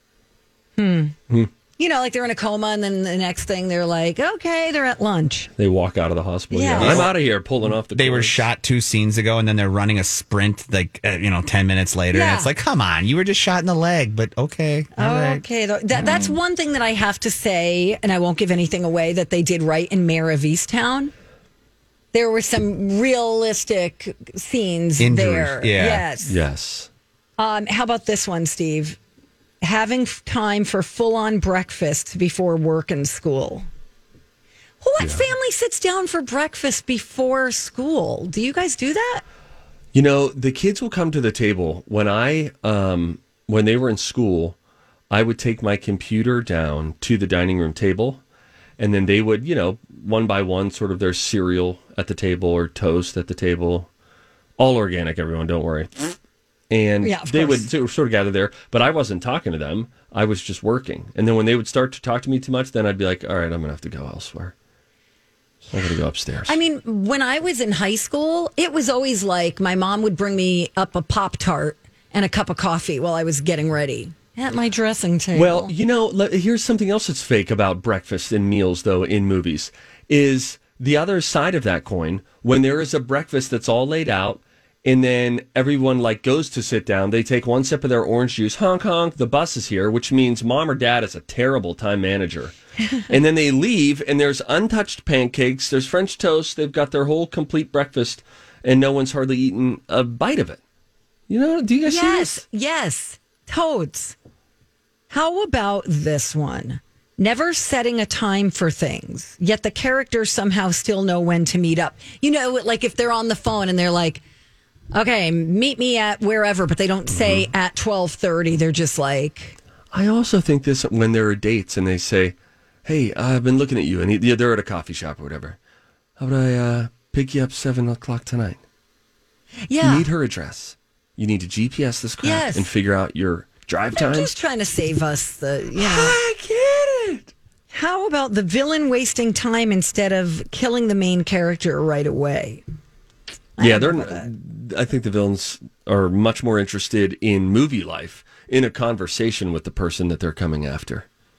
hmm you know like they're in a coma and then the next thing they're like okay they're at lunch They walk out of the hospital. Yeah, Yeah. I'm out of here, pulling off the. They were cords. shot two scenes ago, and then they're running a sprint, like, uh, you know, 10 minutes later. Yeah. Oh, And it's like, come on, you were just shot in the leg, but okay. all right. Mm. Okay, tho- that, that's one thing that I have to say, and I won't give anything away that they did right in Mayor of Easttown. There were some realistic scenes Injuries, there. yeah. Yes. Yes. Um, how about this one, Steve? Having f- time for full on breakfast before work and school. What family sits down for breakfast before school? Do you guys do that? You know, the kids will come to the table. When I um when they were in school, I would take my computer down to the dining room table and then they would, you know, one by one sort of their cereal at the table or toast at the table. All organic, everyone, don't worry. And Yeah, of they would course. sort of- sort of gather there, but I wasn't talking to them. I was just working. And then when they would start to talk to me too much, then I'd be like, "All right, I'm going to have to go elsewhere." So I'm going to go upstairs. I mean, when I was in high school, it was always like my mom would bring me up a Pop Tart and a cup of coffee while I was getting ready at my dressing table. Well, you know, le- here's something else that's fake about breakfast and meals, though, in movies, is the other side of that coin. When there is a breakfast that's all laid out, and then everyone like goes to sit down, they take one sip of their orange juice, honk honk, the bus is here, which means mom or dad is a terrible time manager. and then they leave, and there's untouched pancakes, there's French toast, they've got their whole complete breakfast, and no one's hardly eaten a bite of it. You know? Do you guys see this? Yes, yes, toads. How about this one? Never setting a time for things, yet the characters somehow still know when to meet up. You know, like if they're on the phone and they're like, "Okay, meet me at wherever," but they don't say at twelve thirty. They're just like, I also think this when there are dates and they say, "Hey, I've been looking at you," and he- they're at a coffee shop or whatever. How about I uh, pick you up seven o'clock tonight? "Yeah, You need her address. You need to GPS this crap Yes. and figure out your drive they're times. just trying to save us the." You know. I get it. How about the villain wasting time instead of killing the main character right away? yeah, they're. I think the villains are much more interested in movie life in a conversation with the person that they're coming after.